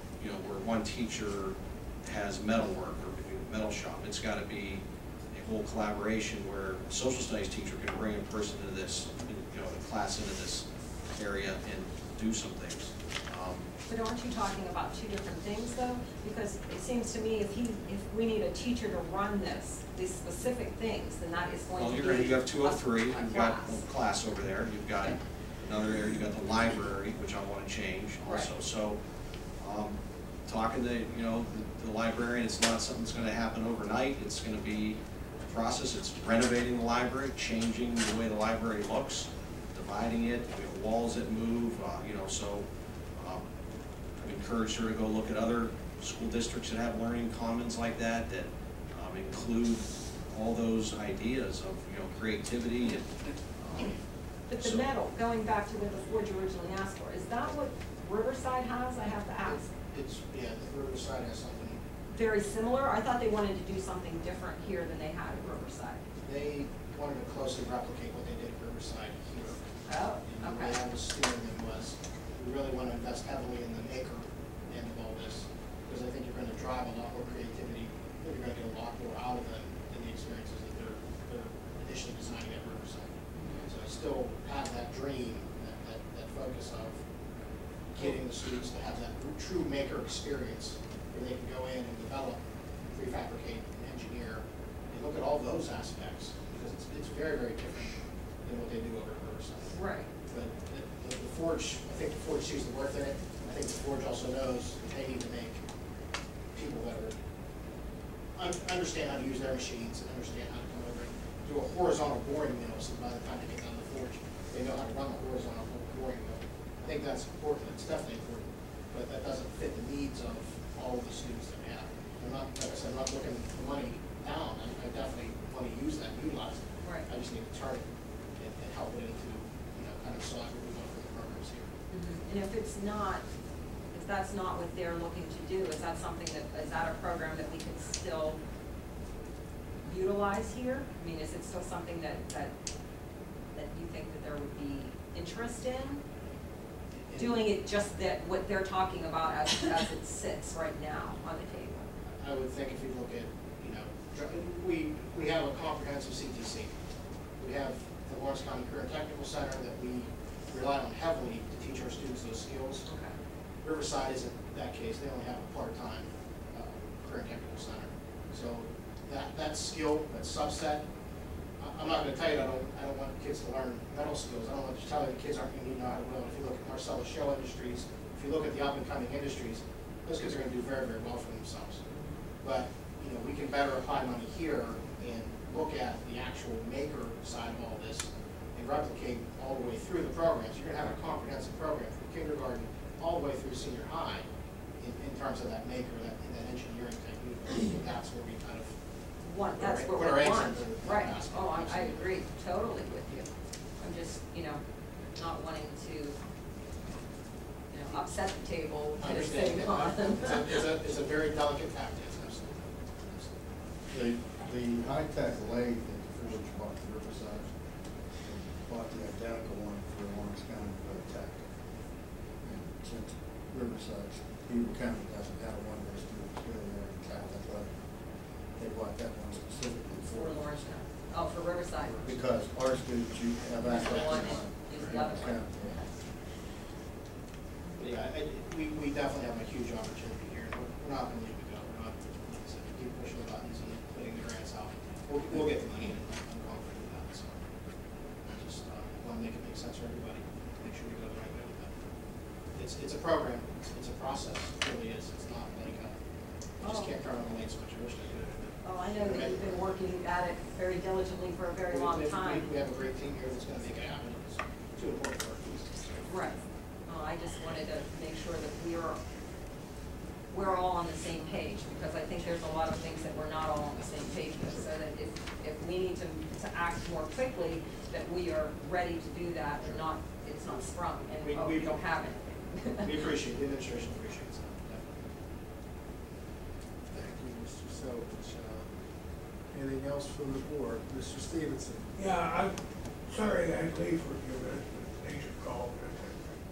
you know, where one teacher has metal work or metal shop. It's gotta be a whole collaboration where a social studies teacher can bring a person into this, you know, a class into this area and do some things. Um, But aren't you talking about two different things though? Because it seems to me if he, if we need a teacher to run this, these specific things, then that is going Well, to be. gonna, you have two oh a- three, a you've got class. a class over there, you've got Okay. another area, you've got the library, which I wanna change also, Right. so, um, talking to, you know, the, the librarian, it's not something that's gonna happen overnight, it's gonna be a process, it's renovating the library, changing the way the library looks, dividing it, we have walls that move, uh, you know, so, I've her to go look at other school districts that have learning commons like that, that, um, include all those ideas of, you know, creativity and, um, But the so- metal, going back to what the Forge originally asked for, is that what Riverside has? I have to ask. It's, yeah, Riverside has something, Very similar? I thought they wanted to do something different here than they had at Riverside. they wanted to closely replicate what they did at Riverside here. Oh, And the way I was steering them was, we really want to invest heavily in the maker end of all this, because I think you're gonna drive a lot more creativity, think you're gonna get a lot more out of them than the experiences that they're, they're initially designing at Riverside. So I still have that dream, that, that, that focus of getting the students to have that true maker experience, where they can go in and develop, prefabricate, and engineer, and look at all those aspects, because it's, it's very, very different than what they do over at Riverside. Right. But the, the the Forge, I think the Forge sees the worth in it. I think the Forge also knows they need to make people that are, un- understand how to use their machines and understand how to come over and do a horizontal boring mill, so by the time they get down the Forge, they know how to run a horizontal boring mill. I think that's important, it's definitely important, but that doesn't fit the needs of all of the students that we have. I'm not, like I said, I'm not looking for money down, I, I definitely want to use that, utilize it. Right. I just need to turn it and, and help it into, you know, kind of select what we want for the programs here. Mm-hmm, and if it's not, that's not what they're looking to do, is that something that, is that a program that we could still utilize here? I mean, is it still something that, that, that you think that there would be interest in? Doing it just that, what they're talking about as, as it sits right now on the table? I would think if you look at, you know, we, we have a comprehensive CTC. We have the Lawrence County Career Technical Center that we rely on heavily to teach our students those skills. Okay. Riverside isn't that case, they only have a part-time, uh, career technical center. So that, that skill, that subset, I'm not gonna tell you, I don't, I don't want kids to learn metal skills, I don't want to tell you the kids aren't need to know how to weld. If you look at Marcellus Shale Industries, if you look at the up-and-coming industries, those kids are gonna do very, very well for themselves. But, you know, we can better apply money here and look at the actual maker side of all this and replicate all the way through the programs. You're gonna have a comprehensive program from kindergarten all the way through senior high in, in terms of that maker, that, in that engineering technique. That's where we kind of. Want, that's put what we want, right, oh, I, I agree totally with you. I'm just, you know, not wanting to, you know, upset the table I at the understand. It's a, it's a, it's a very delicate tactic, absolutely. The, the high-tech lathe that the Forge bought for Riverside, bought the identical one for Lawrence County for the tech. And since Riverside, Beaver County doesn't have one of those students really there in Catholic level, they bought that one specifically For for. Lawrence County, oh, for Riverside. Because our students, you have access to The one one. in for Leavenworth. Lawrence County, yeah. But yeah, I, we, we definitely have a huge opportunity here, and we're, we're not gonna leave it go, we're not, like I said, keep pushing the buttons and putting the grants out. We'll, we'll get the money, and I'm confident of that, so. I just, uh, wanna make it make sense for everybody, make sure we go the right way with that. It's, it's a program, it's, it's a process, it really is, it's not like, uh, you just Oh. can't turn on the light switch, I wish I could. Oh, I know that you've been working at it very diligently for a very We- long we- time. We have a great team here that's gonna make it happen, it's too important for our. Right. Uh, I just wanted to make sure that we are, we're all on the same page, because I think there's a lot of things that we're not all on the same page with, so that if, if we need to, to act more quickly, that we are ready to do that, and not, it's not sprung, and, We- oh, we- don't have anything. We appreciate, the administration appreciates that, definitely. Thank you, Mr. Selvich. Uh, Anything else from the board? Mr. Stevenson? Yeah, I'm sorry I late for a few minutes, but nature called.